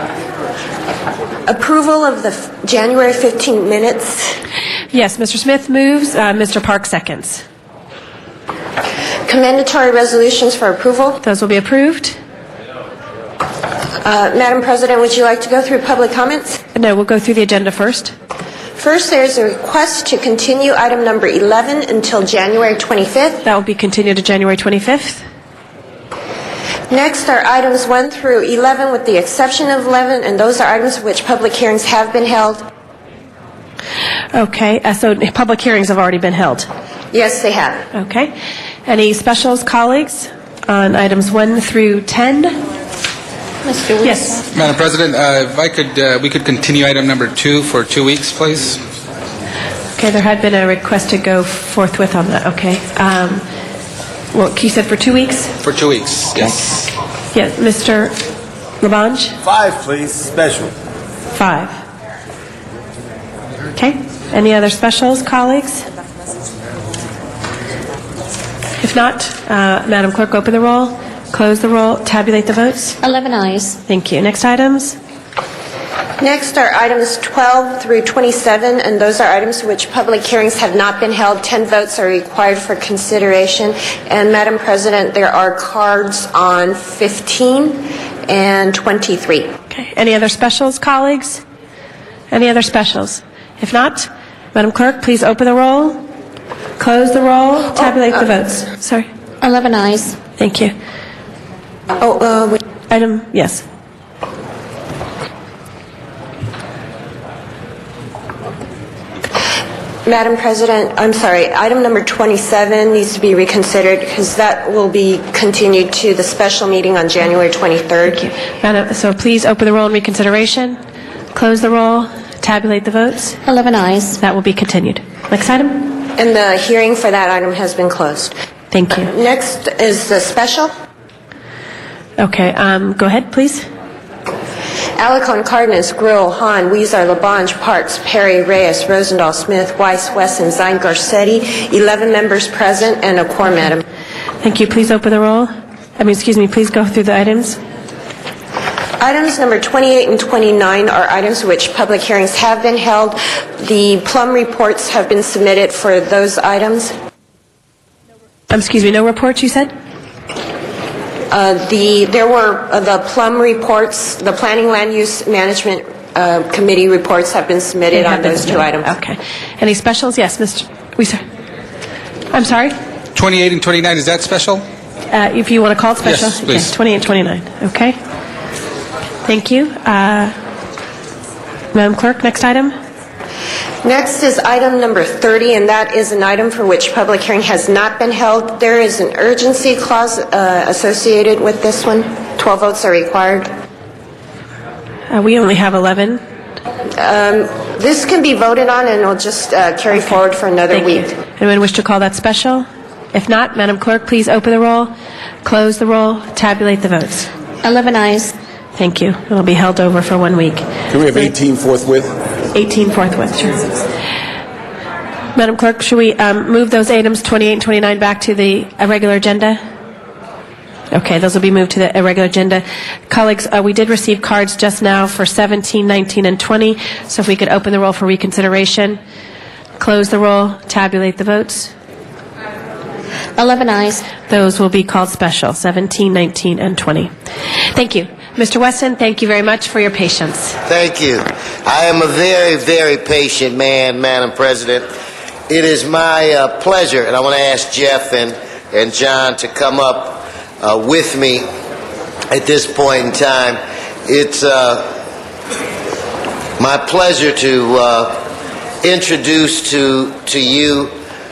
Approval of the f- January 15 minutes. Yes, Mr. Smith moves, uh, Mr. Park seconds. Commendatory resolutions for approval. Those will be approved. Uh, Madam President, would you like to go through public comments? No, we'll go through the agenda first. First, there is a request to continue item number 11 until January 25th. That will be continued to January 25th. Next are items 1 through 11 with the exception of 11, and those are items for which public hearings have been held. Okay, uh, so public hearings have already been held. Yes, they have. Okay. Any specials, colleagues, on items 1 through 10? Mr. Yes. Madam President, uh, if I could, uh, we could continue item number two for two weeks, please. Okay, there had been a request to go forthwith on that, okay. Um, Well, you said for two weeks? For two weeks, yes. Yes, Mr. Labange? Five, please, special. Five. Okay. Any other specials, colleagues? If not, uh, Madam Clerk, open the roll, close the roll, tabulate the votes. 11 eyes. Thank you. Next items? Next are items 12 through 27, and those are items which public hearings have not been held. 10 votes are required for consideration. And Madam President, there are cards on 15 and 23. Okay. Any other specials, colleagues? Any other specials? If not, Madam Clerk, please open the roll, close the roll, tabulate the votes. Sorry. 11 eyes. Thank you. Oh, uh, wait. Item, yes. Madam President, I'm sorry, item number 27 needs to be reconsidered because that will be continued to the special meeting on January 23rd. Madam, so please open the roll in reconsideration, close the roll, tabulate the votes. 11 eyes. That will be continued. Next item? And the hearing for that item has been closed. Thank you. Next is the special. Okay, um, go ahead, please. Alarcon, Cardenas, Grill, Hahn, Weezer, Labange, Parks, Perry, Reyes, Rosendahl, Smith, Weiss, Wesson, Zine, Garcetti, 11 members present and a quorum, Madam. Thank you. Please open the roll. I mean, excuse me, please go through the items. Items number 28 and 29 are items which public hearings have been held. The plum reports have been submitted for those items. Um, excuse me, no reports, you said? Uh, The, there were uh, the plum reports, the Planning Land Use Management uh, Committee reports have been submitted on those two items. Okay. Any specials? Yes, Mr. Weiser. I'm sorry? 28 and 29, is that special? Uh, if you want to call it special? Yes, please. Okay, 20 and 29. Okay. Thank you. Uh, Madam Clerk, next item? Uh, Next is item number 30, and that is an item for which public hearing has not been held. There is an urgency clause uh, associated with this one. 12 votes are required. Uh, we only have 11. This can be voted on, and it'll just uh, carry forward for another Thank you. week. Anyone wish to call that special? If not, Madam Clerk, please open the roll, close the roll, tabulate the votes. 11 eyes. Thank you. It'll be held over for one week. Can we have 18 forthwith? 18 forthwith, sure. Madam Clerk, should we um, move those items 28 and 29 back to the uh, regular agenda? Okay, those will be moved to the uh, regular agenda. Colleagues, uh, we did receive cards just now for 17, 19, and 20, so if we could open the roll for reconsideration, close the roll, tabulate the votes. 11 eyes. Those will be called special, 17, 19, and 20. Thank you. Mr. Weston, thank you very much for your patience. Thank you. I am a very, very patient man, Madam President. It is my uh, pleasure, and I want to ask Jeff and, and John to come up uh, with me at this point in time. It's uh, my pleasure to uh, introduce to, to you,